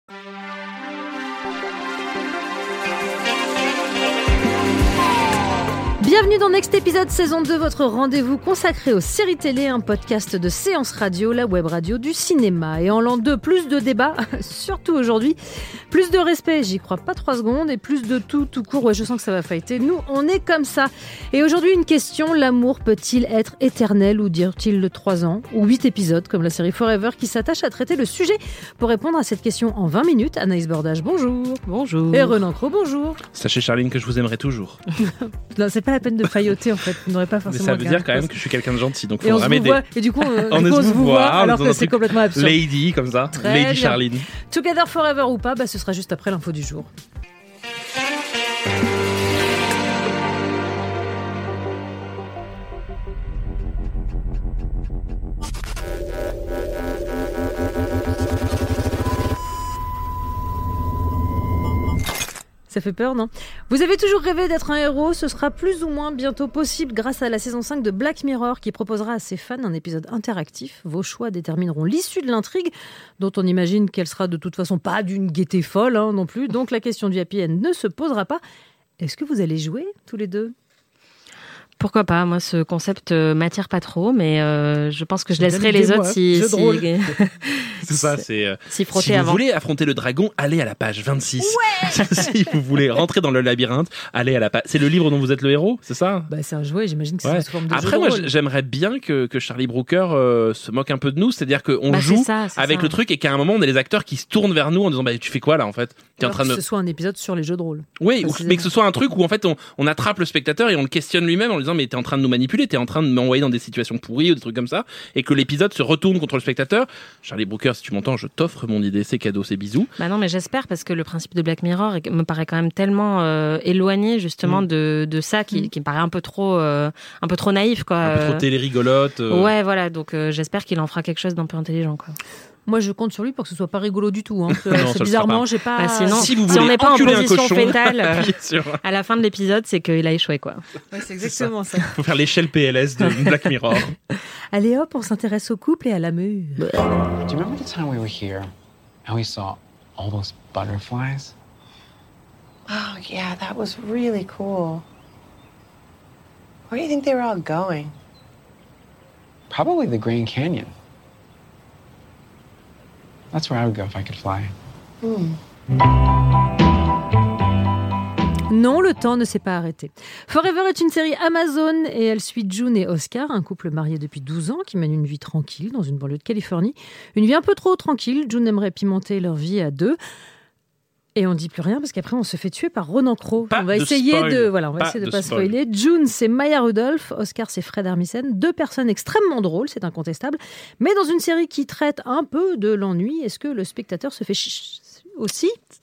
Bienvenue dans Next Épisode saison 2, votre rendez-vous consacré aux séries télé, un podcast de séance radio, la web radio du cinéma. Et en l'an 2, plus de débats, surtout aujourd'hui, plus de respect, j'y crois pas trois secondes, et plus de tout, tout court, ouais je sens que ça va fighter. Nous, on est comme ça. Et aujourd'hui, une question, l'amour peut-il être éternel ou dire-t-il de 3 ans ou 8 épisodes comme la série Forever qui s'attache à traiter le sujet Pour répondre à cette question en 20 minutes, Anaïs Bordage, bonjour. Bonjour. Et Renan Cro, bonjour. Sachez Charline que je vous aimerai toujours. Non, c'est pas la peine de failloter en fait, vous n'aurez pas Mais forcément ça veut dire quand même que je suis quelqu'un de gentil, donc Et on m'aider. et du coup, on, du coup, on se vous voit, alors que c'est complètement absurde. Lady, comme ça. Très Lady bien. Charline. Together Forever ou pas, bah, ce sera juste après l'info du jour. Ça fait peur, non Vous avez toujours rêvé d'être un héros, ce sera plus ou moins bientôt possible grâce à la saison 5 de Black Mirror qui proposera à ses fans un épisode interactif. Vos choix détermineront l'issue de l'intrigue, dont on imagine qu'elle sera de toute façon pas d'une gaieté folle hein, non plus, donc la question du happy end ne se posera pas. Est-ce que vous allez jouer tous les deux? Pourquoi pas Moi, ce concept euh, m'attire pas trop, mais euh, je pense que je laisserai les autres si, rôle. si, C'est ça, c'est. euh, Si vous avant. voulez affronter le dragon, allez à la page 26. si vous voulez rentrer dans le labyrinthe, allez à la page. C'est le livre dont vous êtes le héros, c'est ça? Bah, C'est un jouet, j'imagine que c'est Ouais. sous forme de jeu Après, moi, j'aimerais bien que, que Charlie Brooker euh, se moque un peu de nous, c'est-à-dire qu'on Bah, joue ça, avec ça. le truc et qu'à un moment, on a les acteurs qui se tournent vers nous en disant bah, Tu fais quoi là en fait? T'es en train de que ce soit un épisode sur les jeux de rôle. Oui, mais que ce soit un truc où en fait on, on attrape le spectateur et on le questionne lui-même en lui disant mais t'es en train de nous manipuler, t'es en train de m'envoyer dans des situations pourries ou des trucs comme ça, et que l'épisode se retourne contre le spectateur. Charlie Brooker, si tu m'entends, je t'offre mon idée, c'est cadeau, c'est bisous. Bah non, mais j'espère parce que le principe de Black Mirror me paraît quand même tellement euh, éloigné justement Mm. de, de ça qui, qui me paraît un peu trop euh, un peu trop naïf quoi. Un peu trop Euh, télé-rigolote. euh. Ouais, voilà. Donc euh, j'espère qu'il en fera quelque chose d'un peu intelligent quoi. Moi, je compte sur lui pour que ce soit pas rigolo du tout. Hein. C'est sera bizarrement, j'ai pas. Bah, sinon, Si vous si on n'est pas en position cochon, fétale, euh, sur- à la fin de l'épisode, c'est qu'il a échoué quoi. Ouais, c'est exactement ça. Faut faire l'échelle PLS de Black Mirror. Allez hop, on s'intéresse au couple et à la mûre. Do you remember the time we were here and we saw all those butterflies? Oh, yeah, that was really cool. Where do you think they were all going? Probably the Grand Canyon. That's where I would go if I could fly. Non, le temps ne s'est pas arrêté. Forever est une série Amazon et elle suit June et Oscar, un couple marié depuis 12 ans qui mène une vie tranquille dans une banlieue de Californie. Une vie un peu trop tranquille. June aimerait pimenter leur vie à deux. Et on dit plus rien parce qu'après on se fait tuer par Ronan Crowe. On va de essayer spoil. de voilà, on va Pas essayer de, de pas spoil. spoiler. June c'est Maya Rudolph, Oscar c'est Fred Armisen, deux personnes extrêmement drôles, c'est incontestable. Mais dans une série qui traite un peu de l'ennui, est-ce que le spectateur se fait ch- aussi?